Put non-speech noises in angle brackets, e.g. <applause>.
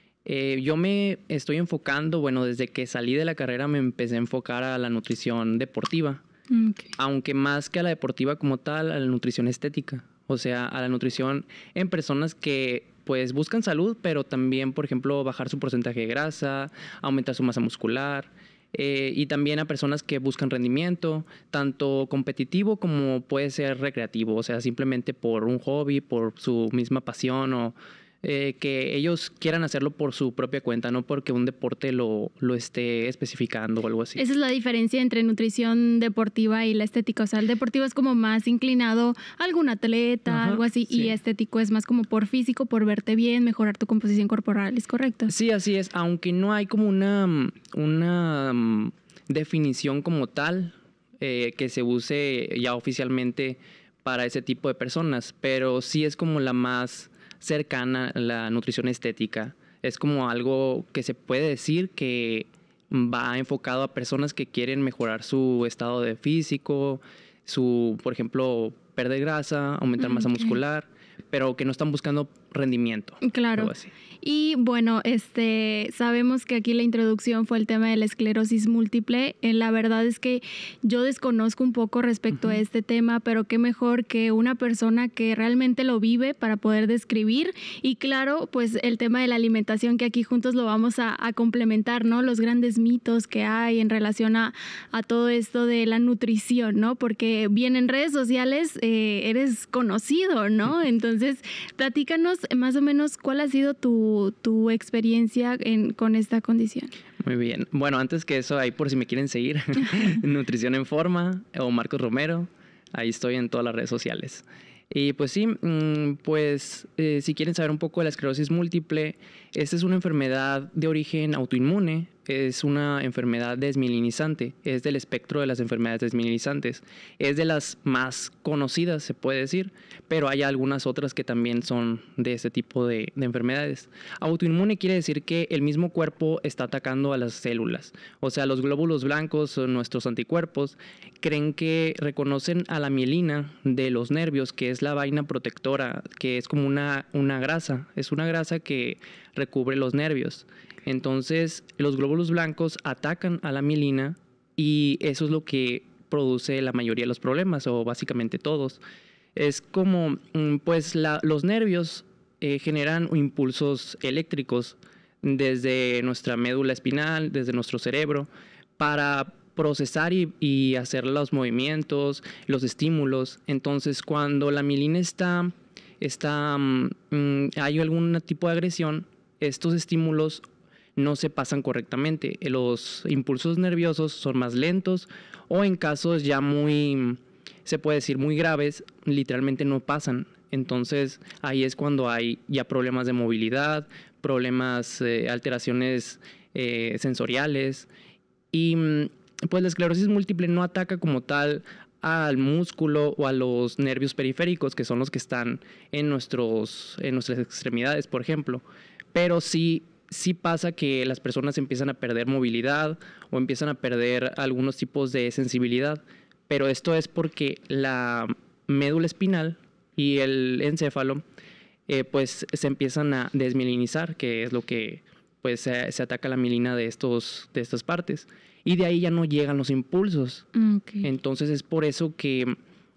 Eh, yo me estoy enfocando, bueno, desde que salí de la carrera me empecé a enfocar a la nutrición deportiva. Aunque más que a la deportiva como tal, a la nutrición estética. O sea, a la nutrición en personas que pues buscan salud, pero también, por ejemplo, bajar su porcentaje de grasa, aumentar su masa muscular, eh, y también a personas que buscan rendimiento, tanto competitivo como puede ser recreativo, o sea, simplemente por un hobby, por su misma pasión o eh, que ellos quieran hacerlo por su propia cuenta, no porque un deporte lo, lo esté especificando o algo así. Esa es la diferencia entre nutrición deportiva y la estética. O sea, el deportivo es como más inclinado a algún atleta, algo así, y estético es más como por físico, por verte bien, mejorar tu composición corporal, ¿es correcto? Sí, así es, aunque no hay como una, una mm, definición como tal eh, que se use ya oficialmente para ese tipo de personas, pero sí es como la más cercana la nutrición estética. Es como algo que se puede decir que va enfocado a personas que quieren mejorar su estado de físico, su, por ejemplo, perder grasa, aumentar masa muscular pero que no están buscando rendimiento. Claro. Y bueno, este, sabemos que aquí la introducción fue el tema de la esclerosis múltiple. Eh, la verdad es que yo desconozco un poco respecto a este tema, pero qué mejor que una persona que realmente lo vive para poder describir. Y claro, pues el tema de la alimentación que aquí juntos lo vamos a, complementar, ¿no? Los grandes mitos que hay en relación a, todo esto de la nutrición, ¿no? Porque bien en redes sociales eh, eres conocido, ¿no? <laughs> Entonces, platícanos más o menos cuál ha sido tu, tu experiencia con esta condición. Muy bien. Bueno, antes que eso, ahí por si me quieren seguir, <laughs> <laughs> Nutrición en Forma o Marcos Romero, ahí estoy en todas las redes sociales. Y pues sí, mm, pues eh, si quieren saber un poco de la esclerosis múltiple, esta es una enfermedad de origen autoinmune, es una enfermedad desmilinizante, es del espectro de las enfermedades desmilinizantes, es de las más conocidas, se puede decir, pero hay algunas otras que también son de este tipo de, enfermedades. Autoinmune quiere decir que el mismo cuerpo está atacando a las células, o sea, los glóbulos blancos, nuestros anticuerpos, creen que reconocen a la mielina de los nervios, que es la vaina protectora, que es como una, una grasa, es una grasa que recubre los nervios. Entonces, los glóbulos blancos atacan a la mielina y eso es lo que produce la mayoría de los problemas, o básicamente todos. Es como, mm, pues, los nervios eh, generan impulsos eléctricos desde nuestra médula espinal, desde nuestro cerebro, para procesar y, hacer los movimientos, los estímulos. Entonces, cuando la mielina está, está mm, mm, hay algún tipo de agresión, estos estímulos no se pasan correctamente. Los impulsos nerviosos son más lentos o en casos ya muy, se puede decir, muy graves, literalmente no pasan. Entonces ahí es cuando hay ya problemas de movilidad, problemas, eh, alteraciones eh, sensoriales y mm, pues la esclerosis múltiple no ataca como tal al músculo o a los nervios periféricos, que son los que están en, nuestros, en nuestras extremidades, por ejemplo, pero sí sí pasa que las personas empiezan a perder movilidad o empiezan a perder algunos tipos de sensibilidad, pero esto es porque la médula espinal y el encéfalo eh, pues se empiezan a desmielinizar, que es lo que pues se, se ataca la mielina de, estos, de estas partes. Y de ahí ya no llegan los impulsos. Ok. Entonces es por eso que